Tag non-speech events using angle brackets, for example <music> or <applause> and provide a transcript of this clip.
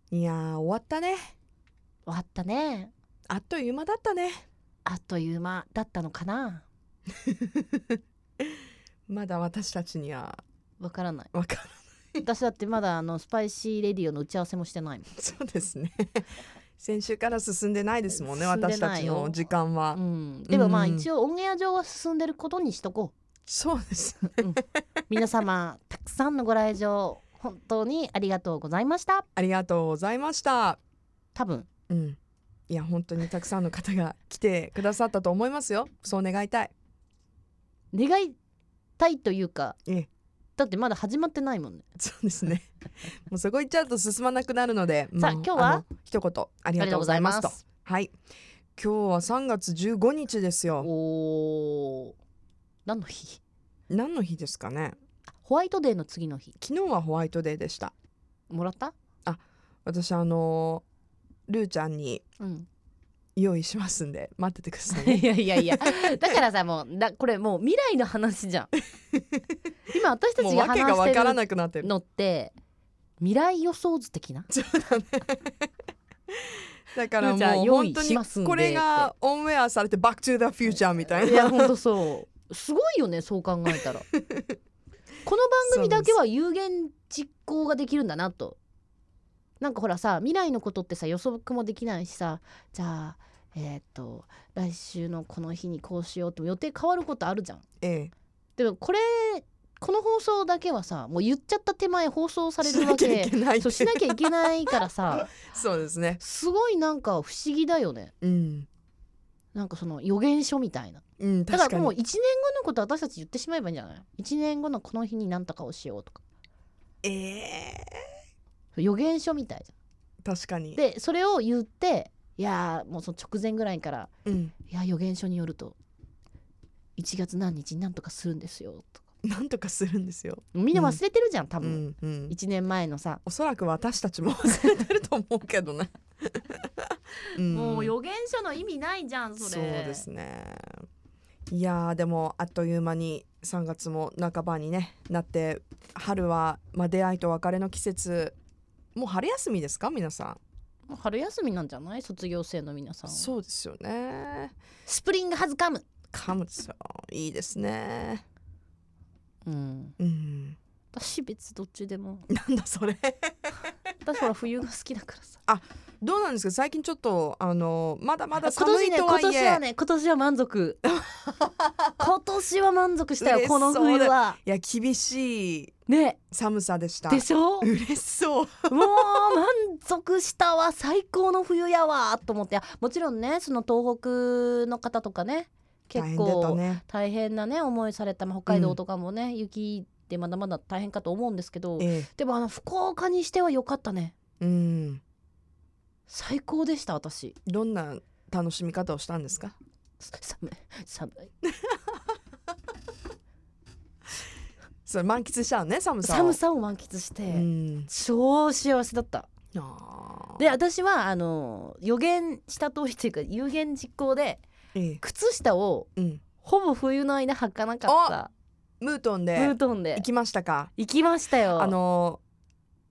いやー終わったね終わったねあっという間だったね <laughs> あっという間だったのかなまだ私たちにはわからないわかん <laughs> 私だってまだあのスパイシーレディオの打ち合わせもしてないもんそうですね <laughs> 先週から進んでないですもんね進んで私たなちいよの時間は、うん、でもまあうん一応オンエア上は進んでることにしとこそうです <laughs> ねう皆様たくさんのご来場本当にありがとうございましたありがとうございました多分うんいや本当にたくさんの方が来てくださったと思いますよそう願いたい願いたいというかええだってまだ始まってないもんねそうです <laughs> ねもうそこ行っちゃうと進まなくなるのでさあもう今日はあの一言ありがとうございますとはい今日は3月15日ですよおー何の日何の日ですかねあホワイトデーの次の日昨日はホワイトデーでしたもらった私あのールーちゃんにうん、用意しますんで待っててくださいね <laughs> いやいやいやだからさもうだこれもう未来の話 <laughs> じゃん今私たもちうが訳が話分しからてなくなってるるのって未来予想図的なだからルもーちゃんう用本意当しますんにでこれがオンエアされてバックトゥーザフューチャーみたいいやなほんとそうすごいよねそう考えたらこの番組だけは有言実行ができるんだなとなんかほらさ未来のことってさ予測もできないしさじゃあえーっと来週のこの日にこうしようって予定変わることあるじゃんええでもこれこの放送だけはさもう言っちゃった手前放送されしるなわきゃいけけないってそうしなきゃいけないからさ <laughs> そうですねすごいなんか不思議だよねうんなんかその予言書みたいなうんだか確らかもうに1年後のこと私たち言ってしまえばいいんじゃない ?1 年後のこの日に何とかをしようとかええ予言書みたいじ確かゃん。にでそれを言っていやーもうその直前ぐらいからうんいや予言書によると1月何日に何とかするんですよとかなんとかするんですよみんな忘れてるじゃん、多う分、んうん1年前のさ、おそらく私たちも忘れてると思うけ <laughs> どねん言書の意味ないじゃんそうですねいやーでもあっという間に3月も半ばに、ね、なって春は、まあ、出会いと別れの季節もう春休みですか皆さもう春休みなんじゃない卒業生の皆さんんはそうですよねスプリングハズカム、カムですよいいですねうん、うん私別どっちでもなんだ <laughs> それ私ほら冬が好きだからさどうなんですか最近ちょっとあのまだまだ今寒年いねと今はいえ、年はね今年は満 <laughs> 足今年は満足し嬉たよしそこうだの冬はいや厳しいね寒さでしたでしょもう嬉しそう満足したわ最高の冬やわと思ってあもちろんねその東北の方とかね結大変だった構ね大変なね思いされた、まあ、北海道とかもね、雪でまだまだ大変かと思うんですけどえでもあの福岡にしては良かったねえうん最高でした私どんな楽しみ方をしたんですかさ寒い寒いそれ満喫しちゃうね寒さを寒さを満喫して、うん超幸せだったあーで私はあの予言した通りというか有言実行でええ靴下をうんほぼ冬の間履かなかムートンったムでートンで行きましたか行きましたよあの